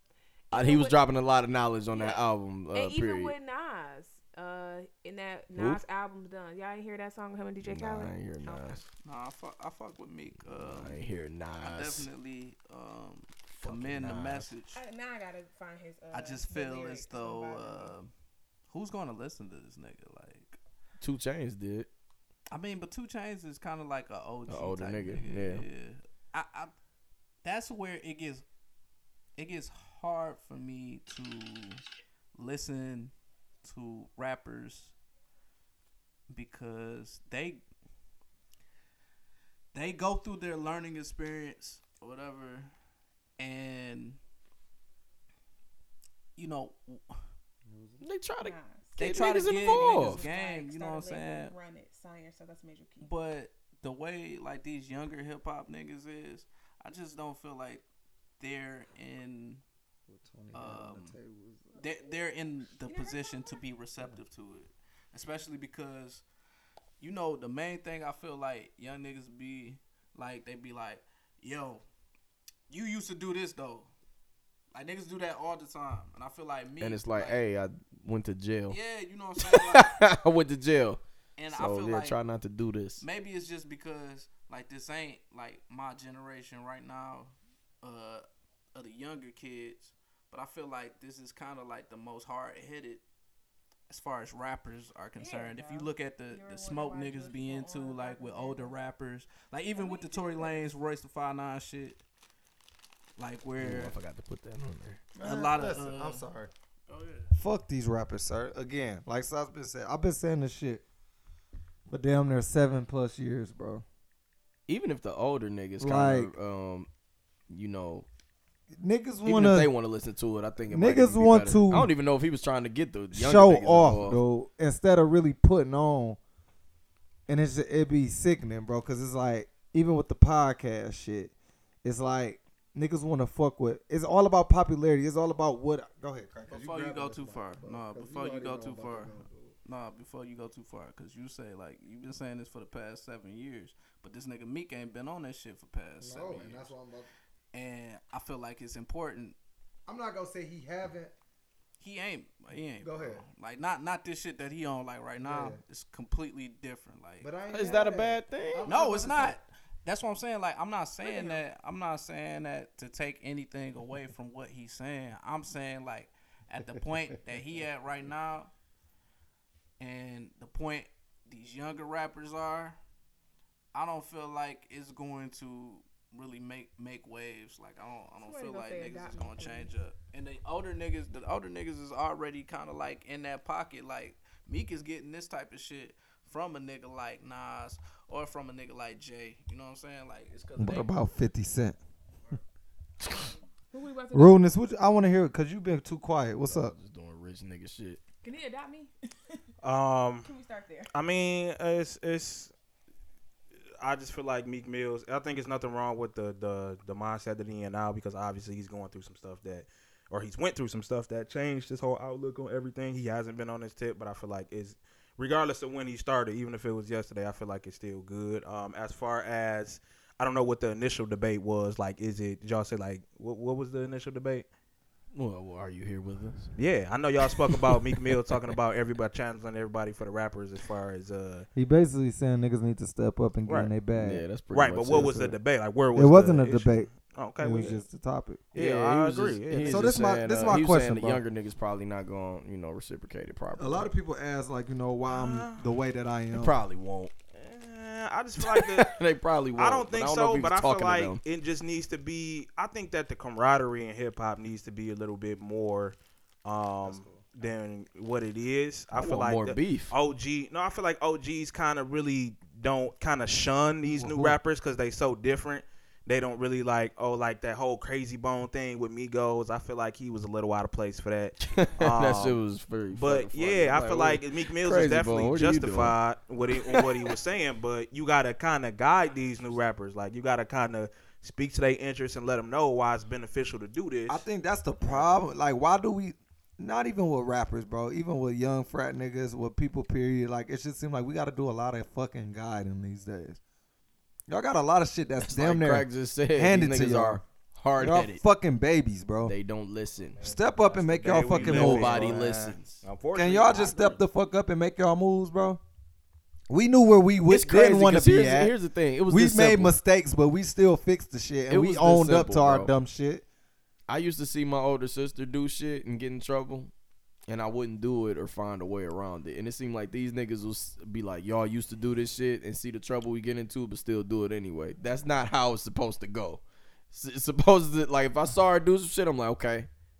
Uh, he was with- dropping a lot of knowledge on that Yeah. album. Uh, and even period. with Nas, uh, in that Who? Nas album done, y'all ain't hear that song with him and DJ nah, Khaled. Oh, I ain't hear Nas. Okay. Nah, I fuck, I fuck with Meek. Um, I ain't hear I Nas. definitely um, commend the Nas. message. I, now I gotta find his. Uh, I just the feel lyrics as though and vibe. uh, who's going to listen to this nigga? Like, Two Chains did. I mean, but Two Chains is kind of like a OG A older type nigga, yeah. I, I, that's where it gets, it gets hard for me to listen to rappers because they, they go through their learning experience or whatever, and you know They try to. Nas. they Get try to niggas get involved. niggas game. You know what I'm Started late, saying? Run it, sign yourself. That's a major key. But the way like these younger hip hop niggas is, I just don't feel like they're in um, they're, they're in the position to be receptive to it, especially because you know the main thing I feel like young niggas be like they be like, yo, you used to do this though. Like niggas do that all the time, and I feel like me. And it's like, hey, I went to jail. yeah, you know what I'm saying. Like, I went to jail. and I So feel yeah, like try not to do this. maybe it's just because like this ain't like my generation right now uh of the younger kids but i feel like this is kind of like the most hard-headed as far as rappers are concerned if you bro. look at the were the wondering smoke why you was niggas be so into on like about with the older Bama. rappers like even with the tory lanes royce the 5-9 shit like Ooh, where I forgot to put that on there. a lot of Listen, uh, I'm sorry. Fuck these rappers, sir. Again, like I've been saying, I've been saying this shit for damn near seven plus years, bro. Even if the older niggas kind Like- of, um, you know, Niggas even wanna if they want to listen to it, I think it might Niggas even be want better. to I don't even know if he was trying to get the younger show niggas off, involved. though, instead of really putting on. And it's it be sickening, bro, because it's like even with the podcast shit, it's like niggas want to fuck with. It's all about popularity. It's all about what. Go ahead, Craig, 'cause before you, grabbing go this too mic, far bro, no 'cause before you already go know too about far the gun. Nah, before you go too far, because you say like you've been saying this for the past seven years, but this nigga Meek ain't been on that shit for past No, seven years. and that's what I'm about. and I feel like it's important. I'm not gonna say he haven't. He ain't, he ain't. Go bro. ahead. Like not not this shit that he on like right now. Yeah. It's completely different. Like But I ain't Is mad that a at bad it. thing? I'm no, about it's to not. say- That's what I'm saying. Like I'm not saying that. I'm not saying that to take anything away from what he's saying. I'm saying like at the point that he at right now, and the point these younger rappers are, I don't feel like it's going to really make make waves. Like I don't I don't Somebody feel gonna like say niggas adopt is me, gonna please. change up. And the older niggas, the older niggas is already kind of like in that pocket. Like Meek is getting this type of shit from a nigga like Nas or from a nigga like Jay. You know what I'm saying? Like it's because What about Fifty Cent? Who we about to do? Rudeness. What you- I want to hear it because you've been too quiet. What's up? Just doing rich nigga shit. Can he adopt me? Um, Can we start there? I mean, it's it's. I just feel like Meek Mills. I think there's nothing wrong with the the the mindset that he in now because obviously he's going through some stuff that, or he's went through some stuff that changed his whole outlook on everything. He hasn't been on his tip, but I feel like is regardless of when he started, even if it was yesterday, I feel like it's still good. Um, as far as I don't know what the initial debate was. Like, is it did y'all say like what what was the initial debate? Well, well, are you here with us? Yeah, I know y'all spoke about Meek Mill talking about everybody channeling everybody for the rappers as far as uh. He basically saying niggas need to step up and get Right. in their bag. Yeah, that's pretty Right, much but what it. was the debate? Like, where was it wasn't the a issue? debate. Oh, okay, it well, was yeah. just the topic. Yeah, I agree. yeah. So this my- saying, this uh, my he was question, saying the bro. younger niggas probably not going to you know reciprocate it properly. A lot of people ask, like, you know, why Uh, I'm the way that I am. probably won't. Uh, I just feel like the, they probably won't. I don't think but so, I don't know if he but was I feel talking to like them. it just needs to be. I think that the camaraderie in hip hop needs to be a little bit more um, than what it is. I, feel want like more the beef. OG. No, I feel like OGs kind of really don't kind of shun these Mm-hmm. new rappers because they so different. They don't really like oh like that whole crazy bone thing with Migos. I feel like he was a little out of place for that. that Um, shit was very. but fucking yeah, funny. I feel like Meek Mills Crazy is definitely Bone, what are you doing? justified what he on what he was saying, but you gotta kind of guide these new rappers. Like you gotta kind of speak to their interests and let them know why it's beneficial to do this. I think that's the problem. Like, why do we? Not even with rappers, bro. Even with young frat niggas, with people, period. Like, it just seems like we got to do a lot of fucking guiding these days. Y'all got a lot of shit that's, damn like near Craig just said, handed these to niggas y'all. are hard y'all headed. fucking babies, bro. They don't listen. step up and make y'all Hey, we fucking live in, moves. Nobody man. listens. Unfortunately, Can y'all I just agree. step the fuck up and make y'all moves, bro? We knew where we It's was, crazy. didn't want to 'cause be here's, at. here's the thing. It was we made this simple. mistakes, but we still fixed the shit, and It was we this owned up to simple, our bro. dumb shit. I used to see my older sister do shit and get in trouble, and I wouldn't do it or find a way around it. And it seemed like these niggas was be like, y'all used to do this shit and see the trouble we get into, but still do it anyway. That's not how it's supposed to go. S- It's supposed to like if I saw her do some shit, I'm like, okay,